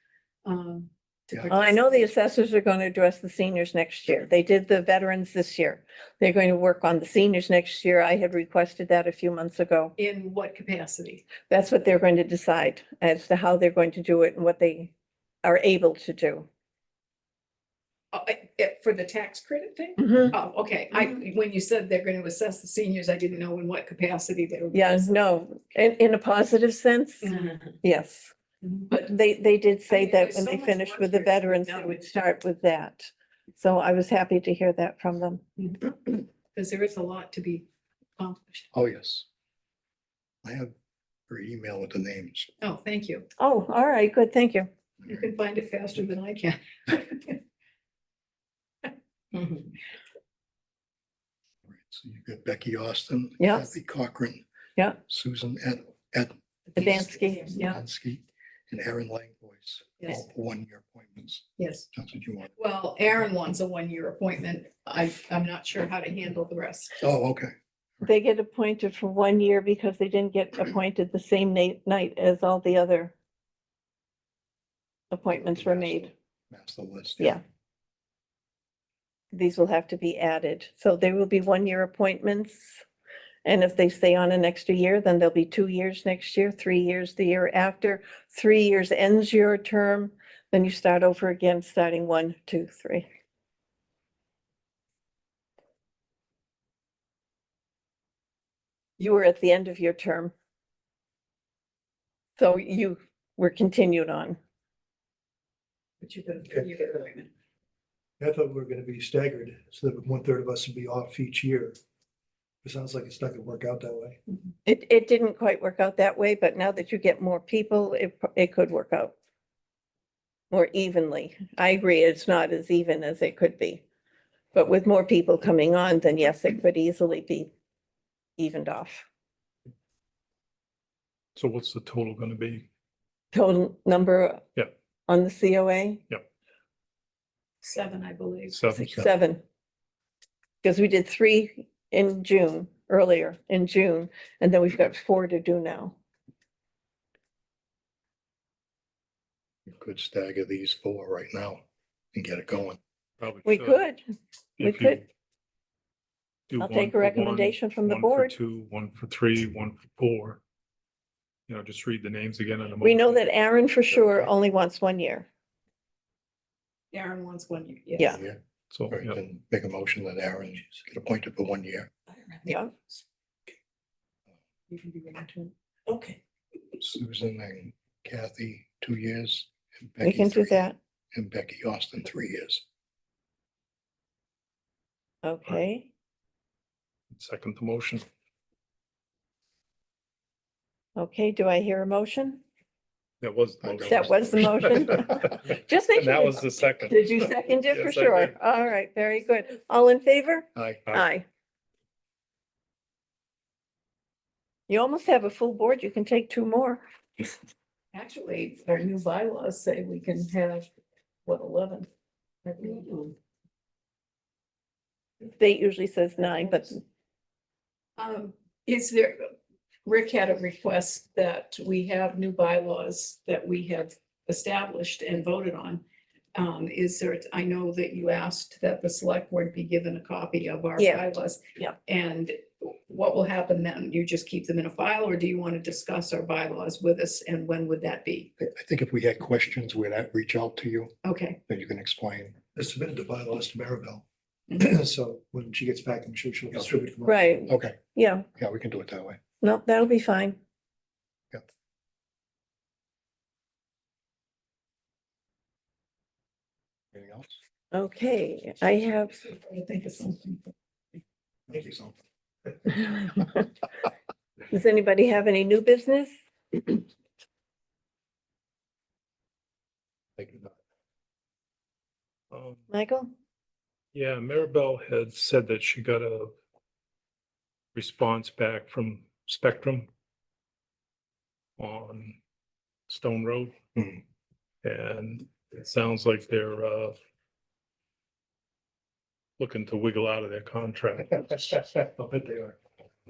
um, to Yeah. Well, Oh, I know the participate. assessors are going to address the seniors next year. They did the veterans this year. They're going to work on the seniors next year. I had requested that a few months ago. In what capacity? That's what they're going to decide as to how they're going to do it and what they are able to do. Oh, I- eh, For the tax credit thing? Mm-hmm. Oh, okay. I, when you said they're going to assess the seniors, I didn't know in what capacity they were. Yeah, no, in, in a positive sense, Mhm. yes. Mm-hmm. But they, they did say mean, that there's when so they much finished with the work here to be veterans, they done. would start with that. So I was happy to hear that from them. Because there is a lot to be accomplished. Oh, yes. I have her email with the names. Oh, thank you. Oh, all right, good, thank you. You can find it faster than I can. Mhm. So you've got Becky Austin. Yeah. Kathy Cochran. Yeah. Susan Ed, Ed. Adamski, yeah. Adamski, And Aaron Langbois, Yes, all one-year appointments. yes. That's what you want. Well, Aaron wants a one-year appointment. I, I'm not sure how to handle the rest. Oh, okay. They get appointed for one year because they didn't get appointed the same na- night as all the other appointments were made. That's the list. Yeah. These will have to be added. So they will be one-year appointments. And if they stay on an extra year, then there'll be two years next year, three years the year after. Three years ends your term, then you start over again, starting one, two, three. You were at the end of your term. So you were continued on. But you could, Okay. you could appointment. I thought we were gonna be staggered, so that one third of us would be off each year. It sounds like it's not gonna work out that way. It, it didn't quite work out that way, but now that you get more people, it, pro- it could work out more evenly. I agree, it's not as even as it could be. But with more people coming on, then yes, it could easily be evened off. So what's the total gonna be? Total number Yep. on the COA, Seven, I believe. Seven, seven. Because we did three in June, earlier in June, and then we've got four to do now. You could stagger these four right now and get it going. probably We should. could, we If you could. do I'll one take for a one, recommendation from the one for board. Two, one for three, one for four. You know, just read the names again in a moment. We know that Aaron for sure only wants one year. Aaron wants one year. yes. Yeah. So, Or you yeah, can make a motion that Aaron get appointed for one year. Yeah. You can be willing to. Susan and Kathy, two years. and We Becky, can do three, that. And Becky Austin, three years. Okay, second the motion. okay. Do I hear a motion? That was. the I motion. don't- That was the motion. Just make And that sure. was the second. Did you second it for Yes, I sure? did. All right, very good. All in favor? Aye. Aye. Aye. You almost have a full board. You can take two more. Actually, our new bylaws say we can have, what, eleven? I believe. State usually says nine, but Um, is there, Rick had a request that we have new bylaws that we have established and voted on. Um, is there, I know that you asked that the select board be given a copy of our Yeah. bylaws. Yeah. And what will happen then? You just keep them in a file or do you want to discuss our bylaws with us and when would that be? I I think if we had questions, we'd out- reach out to you, Okay, then you can explain. I submitted the bylaws to Maribel. So when she gets back, I'm sure she'll distribute. them. Mm-hmm. right, Okay, yeah, yeah, we can do it that way. no, that'll be fine. Yep. Anything else? Okay, I have I think it's something. Thank you, so. Does anybody have any new business? Thank you. Um, Michael? Yeah, Maribel had said that she got a response back from Spectrum on Stone Road. Hmm. And it sounds like they're uh looking to wiggle out of their contract. I bet they are.